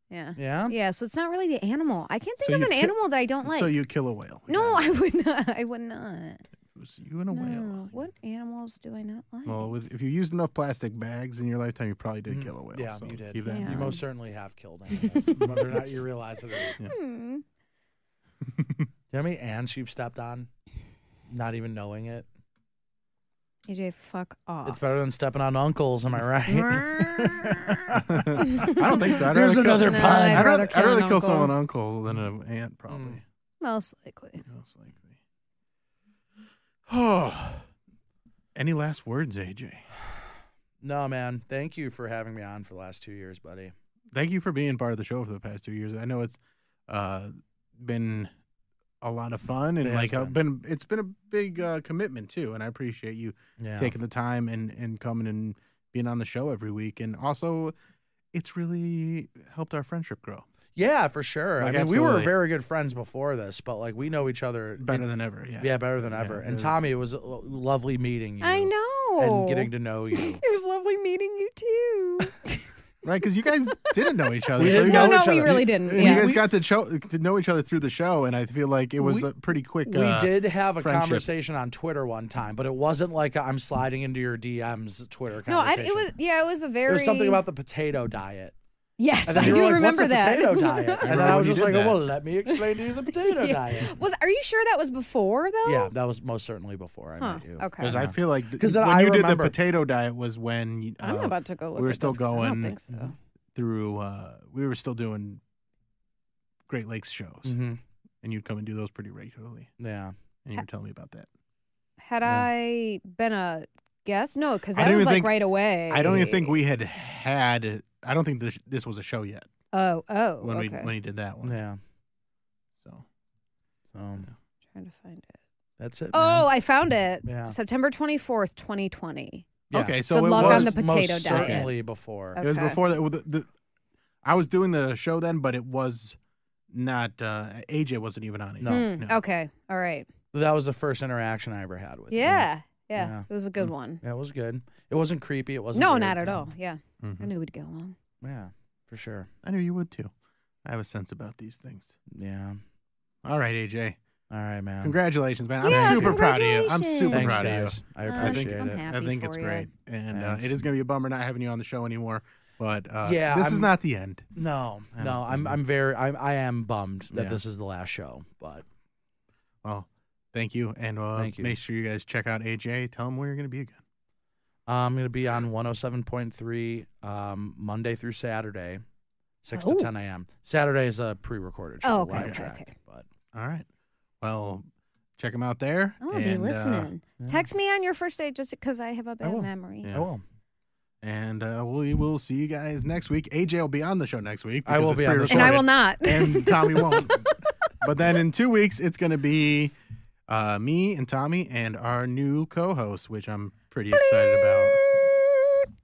Yeah. Yeah? Yeah. So it's not really the animal. I can't think So of you an ki- animal that I don't like. So you kill a whale. No, I would not. I would not. It's you and a whale. No. What animals do I not like? Well, with, if you used enough plastic bags in your lifetime, you probably Mm. did kill a whale. Yeah, so you did. keep that in You mind. most certainly have killed animals, whether or not you realize it. Or not. Hmm. Do you know how many ants you've stepped on, not even knowing it? AJ, fuck off. It's better than stepping on uncles. Am I right? I don't think so. I'd There's rather kill- another No, pun. I'd I'd rather, rather I'd kill rather an kill uncle. someone uncle than an aunt, Mm. probably. Most likely. Most likely. Oh. Any last words, AJ? No, man. Thank you for having me on for the last two years, buddy. Thank you for being part of the show for the past two years. I know it's uh, been a lot of fun and It like has uh, been it's been a big uh, commitment too. And I appreciate you Yeah. taking the time and and coming and being on the show every week. And also, it's really helped our friendship grow Yeah, for sure. Like, I mean, we were absolutely. very good friends before this, but like we know each other better than ever. Yeah. Yeah, better than ever. And the- Tommy, it was lo- lovely meeting you. I know. And getting to know you. It was lovely meeting you too. Right, because you guys didn't know each other. We didn't you know guys- No, each no, we other. really didn't, You yeah. guys We- got to, cho- to know each other through the show, and I feel like it was We- a pretty quick. We uh, did have a friendship. conversation on Twitter one time, but it wasn't like I'm sliding into your DMs Twitter no, I, conversation. it was yeah, it was a very It was something about the potato diet. Yes, And then I you do were like, remember What's a that. potato diet? And then Remember I when was you did just like, that? well, let me explain to you the potato Yeah. diet. Was are you sure that was before though? Yeah, that was most certainly before I Huh, met you. okay. Because I feel like th- 'Cause when then I you did the remember- potato diet was when uh, I'm about to go look. we were at still this 'cause I don't going mm-hmm. think so. through. Uh, we were still doing Great Lakes shows, hmm and you'd come and do those pretty regularly. Yeah. And you were telling me about that. Had I been a guest? No, because I that don't was even like think- right away. I don't even think we had had. I don't think this this was a show yet Oh, oh, when okay. we when he did that one. Yeah. So So Trying to find it. that's it. Oh, man. I found it. Yeah. September 24th, 2020. Yeah. okay, so Good it luck was on the most potato diet. Certainly before. It was Okay. before that. well, The, the, I was doing the show then, but it was not. Uh, AJ wasn't even on it. No. Hmm, Okay. All right. That was the first interaction I ever had with you. Yeah. Yeah. Yeah. It was a Mm. good one. That was good. It wasn't creepy. It wasn't. No, weird. not at all. Yeah. I Mhm. knew we'd get along. Yeah, for sure. I knew you would too. I have a sense about these things. Yeah. All right, AJ. All right, man. Congratulations, man. Yeah, I'm super proud of you. I'm super Thanks, proud of you. guys. I Uh, appreciate I'm it. happy I think it's for you. great. And uh, Thanks. it is going to be a bummer not having you on the show anymore. But uh, Yeah, this is I'm- not the end. No, I no, don't I'm think- I'm very I'm I am bummed that Yeah. this is the last show, but Well, thank you. And uh, Thank you. make sure you guys check out AJ. Tell him where you're going to be again. uh, I'm gonna be on 107.3 um, Monday through Saturday, six Oh. to ten a.m. Saturday is a pre-recorded show, Oh, okay, live okay, track, okay. but All right. Well, check him out there. I'll Oh, be and, uh, listening. yeah. Text me on your first date just because I have a bad will. memory. Yeah. Oh, I will. and uh, we will see you guys next week. AJ will be on the show next week. I because will it's be on the show. And I will pre-recorded. not. and Tommy won't. but then in two weeks, it's going to be uh, me and Tommy and our new co host, which I'm pretty excited about.